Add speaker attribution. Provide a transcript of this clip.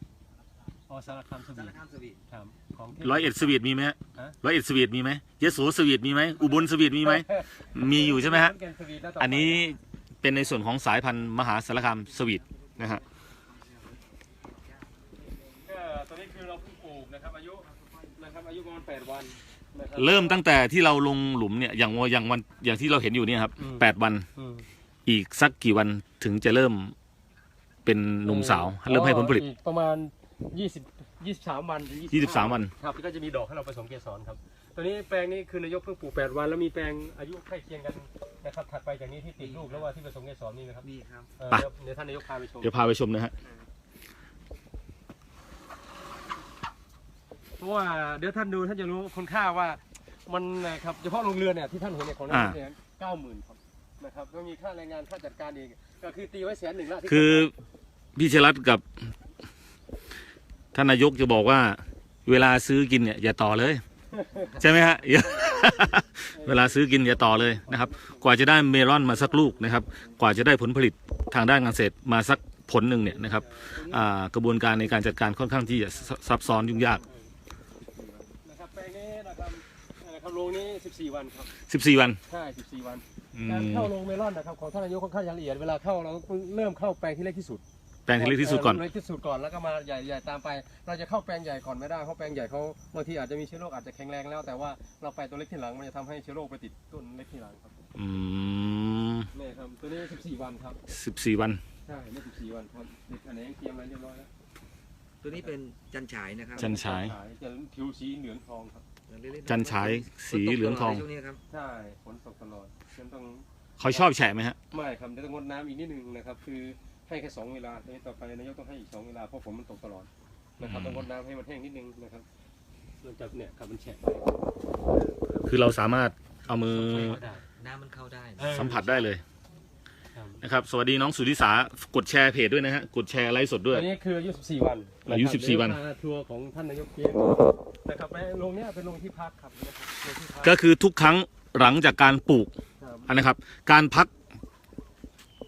Speaker 1: อ๋อสารคามส
Speaker 2: สา
Speaker 1: วี
Speaker 2: รคามสวีท
Speaker 1: ครับของทพ
Speaker 3: ร้อยเอ็ดสวีทมีไหมฮะ
Speaker 1: ฮะ
Speaker 3: ร้อยเอ็ดสวีทมีไหมยโสสวีทมีไหมอุบลสวีทมีไหมมีอยู่ใช่ไหมฮะ
Speaker 1: ขนแก่นสวีทแล้วต่
Speaker 3: อันนี้
Speaker 1: ไป
Speaker 3: เป็นในส่วนของสายพันธุ์มหาสารคามสวีทนะฮะ
Speaker 1: นี้คือเราเพิ่งปลูกนะครับอายุ นะครับอายุประมาณแปดวันนะคบ
Speaker 3: เริ่มตั้งแต่ที่เราลงหลุมเนี่ยอย่างวอย่างวันอย่างที่เราเห็นอยู่เนี่ยครับ
Speaker 1: อืม
Speaker 3: แปดวัน
Speaker 1: อืม
Speaker 3: อีกสักกี่วันถึงจะเริ่มเป็นหนุ่มสาว เริ่มให้ผลผลิต
Speaker 1: อีกประมาณยี่สิบยี่สิบสามวันถึง
Speaker 3: ยี่สิบสามวัน
Speaker 1: ครับก็จะมีดอกให้เราผสมเกสรครับตัวนี้แปลงนี้คือนายกเพิ่งปลูกแปดวันแล้วมีแปลงอายุใกล้เคียงกันนะครับถัดไปจากนี้ที่ติดลูกแล้วว่าที่ผสมเกสรนี่นะครับ
Speaker 2: นี่ครับ
Speaker 1: เอ่อ
Speaker 3: ไป
Speaker 1: เดี๋ยวเดี๋ยวท่านนายกพาไปชม
Speaker 3: เดี๋ยวพาไปชมนะฮะ
Speaker 1: เพ ราะว่าเดี๋ยวท่านดูท่านจะรู้คุณค่าว่ามันนะครับเฉพาะโรงเรือนเนี่ยที่ท่านเห็นเนี่ยของนายกเนี่ยเก้าหมื่นครับนะครับแล้วมีค่าแรงงานค่าจัดการเองก็คือตีไว้แสนหนึ่งละที่
Speaker 3: คือพี่ชลัดกับ ท่านนายกจะบอกว่า เวลาซื้อกินเนี่ยอย่าต่อเลย ใช่ไหมฮะอย่าเวลาซื้อกินอย่าต่อเลยนะครับ กว่าจะได้เมลอนมาสักลูกนะครับ กว่าจะได้ผลผลิตทางด้านการเกษตรมาสักผลหนึ่งเนี่ยนะครับอ่ากระบวนการในการจัดการค่อนข้างที่จะซัซับซ้อนยุ่งยาก
Speaker 1: นะครับแปลงนี้นะครับ นะครับโรงนี้ 14 วันครับ
Speaker 3: 14วัน
Speaker 1: ใช่14 วัน
Speaker 3: อื
Speaker 1: การ
Speaker 3: ม
Speaker 1: เข้าโรงเมลอนนะครับของท่านนายกค่อนข้างละเอียดเวลาเข้าเราเริ่มเข้าแปลงที่เล็กที่สุด
Speaker 3: แปลงที่เล็กที่สุดก่อน
Speaker 1: เเล็กที่สุดก่อนแล้วก็มาใหญ่ใหญ่ตามไป เราจะเข้าแปลงใหญ่ก่อนไม่ได้เพราะแปลงใหญ่เขาบางทีอาจจะมีเชื้อโรคอาจจะแข็งแรงแล้วแต่ว่าเราไปตัวเล็กที่หลังมันจะทำให้เชื้อโรคไปติดต้นเล็กที่หลังครับ
Speaker 3: อืม
Speaker 1: นี่ครับตัวนี้ 14 วันครับ
Speaker 3: 14วัน
Speaker 1: ใช่นี่14 วันครับติดอันนี้เตรียมอะไรเรียบร้อยแล้ว
Speaker 2: ตัวนี้เป็นจันฉายนะครับ
Speaker 3: จันฉาย
Speaker 1: จะผิวสีเหลืองทองครับ
Speaker 3: จันฉายสีเหลืองทอง
Speaker 2: ช่วงนี้ครับ
Speaker 1: ใช่ฝนตกตลอดฉันต้อง
Speaker 3: เขาชอบแฉะไหมฮะ
Speaker 1: ไม่ครับเดี๋ยวต้องงดน้ำอีกนิดนึงนะครับ คือให้แค่สองเวลาทีนี้ต่อไปนายกต้องให้อีกสองเวลาเพราะฝนมันตกตลอดนะครับต้องงดน้ำให้มันแห้งนิดนึงนะครับเนื่องจากเนี่ยครับมันแฉะไป
Speaker 3: คือเราสามารถเอามือ
Speaker 1: ได้
Speaker 2: น้ำมันเข้าได้
Speaker 3: สัมผัสได้เลย
Speaker 1: ครับ
Speaker 3: นะครับ สวัสดีน้องสุธิสากดแชร์เพจด้วยนะฮะ กดแชร์ไลฟ์สดด้วย
Speaker 1: อันนี้คืออายุ14 วัน
Speaker 3: อายุะ
Speaker 1: ครับ
Speaker 3: 14วัน
Speaker 1: เดี๋ยพาทัวร์ของท่านนายกเกียงนะครับไปโรงเนี้ยเป็นโรงที่พักครับนะครับโรงที่พัก
Speaker 3: ก็คือทุกครั้งหลังจากการปลูก
Speaker 1: ครับ
Speaker 3: อันนะครับ การพัก